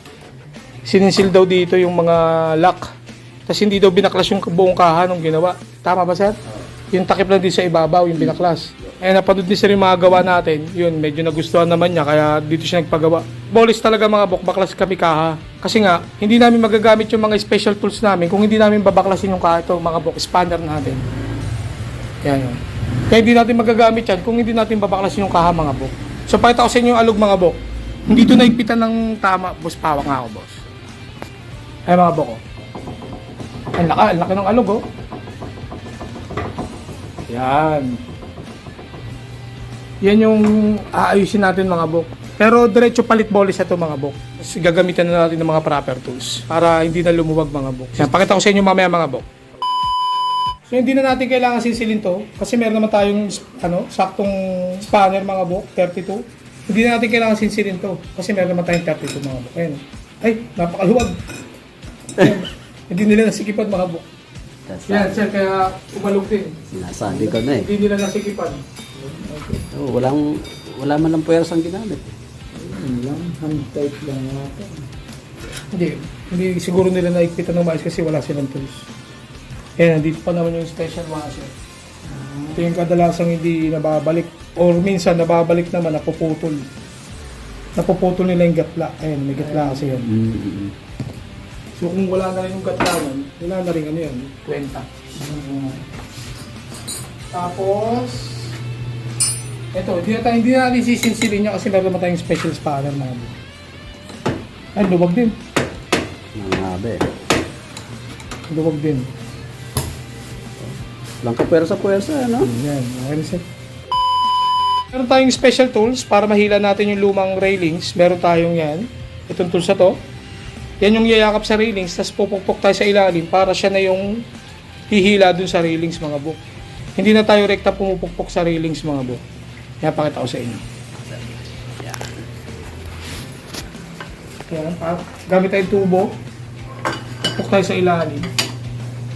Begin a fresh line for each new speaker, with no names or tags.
Sininsil daw dito yung mga lock. Tapos hindi daw binaklas yung buong kaha nung ginawa. Tama ba Sir? Yung takip lang din sa ibabaw, yung binaklas. Eh, napanood din Sir yung mga gawa natin. Yun, medyo nagustuhan naman niya kaya dito siya nagpagawa. Bolis talaga mga bok, baklas kami kaha. Kasi nga, hindi namin magagamit yung mga special tools namin kung hindi namin babaklasin yung kaha ito, mga bok, spanner natin. Yan yun. Kaya hindi natin magagamit yan kung hindi natin babaklasin yung kaha mga bok. So pakita ko sa inyo yung alog mga bok. Hindi ito naigpitan ng tama, boss, pawak nga ako boss. Ay mga bok, oh. Ang laki, ang laki ng alog oh. Yan. Yan yung aayusin natin mga bok. Pero diretso palit bolis ito mga bok. Gagamitan na natin ng mga proper tools para hindi na lumuwag mga bok. Yan, pakita ko sa inyo mamaya mga bok. So hindi na natin kailangan sisilin to kasi meron naman tayong ano, saktong spanner mga bok, 32. Hindi na natin kailangan sinsilin to kasi meron naman tayong 32 mga bok. Ayan. Ay, napakaluwag. Hindi nila nasikipan mga bok. Yan, sir, kaya umalog din.
Sinasabi ko na eh.
Hindi nila nasikipan.
Oh, walang, wala man lang puwersa ang ginamit.
lang, hand tight lang natin. Hindi, hindi siguro nila naigpitan ng maayos kasi wala silang tools. Kaya nandito pa naman yung special washer. Ito yung kadalasang hindi nababalik or minsan nababalik naman, napuputol. Napuputol nila yung gatla. Ayun, may gatla kasi yun.
Mm-hmm.
So kung wala na rin yung gatla nun, wala na rin ano yun, kwenta. Tapos, ito, hindi na tayo, hindi na natin sisinsilin niya kasi meron naman tayong special spanner na ano. Ay, luwag din.
Nangabe.
Luwag din.
Walang kapuwersa-puwersa, ano?
Yan, okay na. Meron tayong special tools para mahila natin yung lumang railings. Meron tayong yan. Itong tools na to. Yan yung yayakap sa railings, tapos pupukpok tayo sa ilalim para siya na yung hihila dun sa railings mga buk. Hindi na tayo rekta pumupukpok sa railings mga buk. Yan, pakita ko sa inyo. Yan, pa, gamit tayong tubo. Pukpok tayo sa ilalim.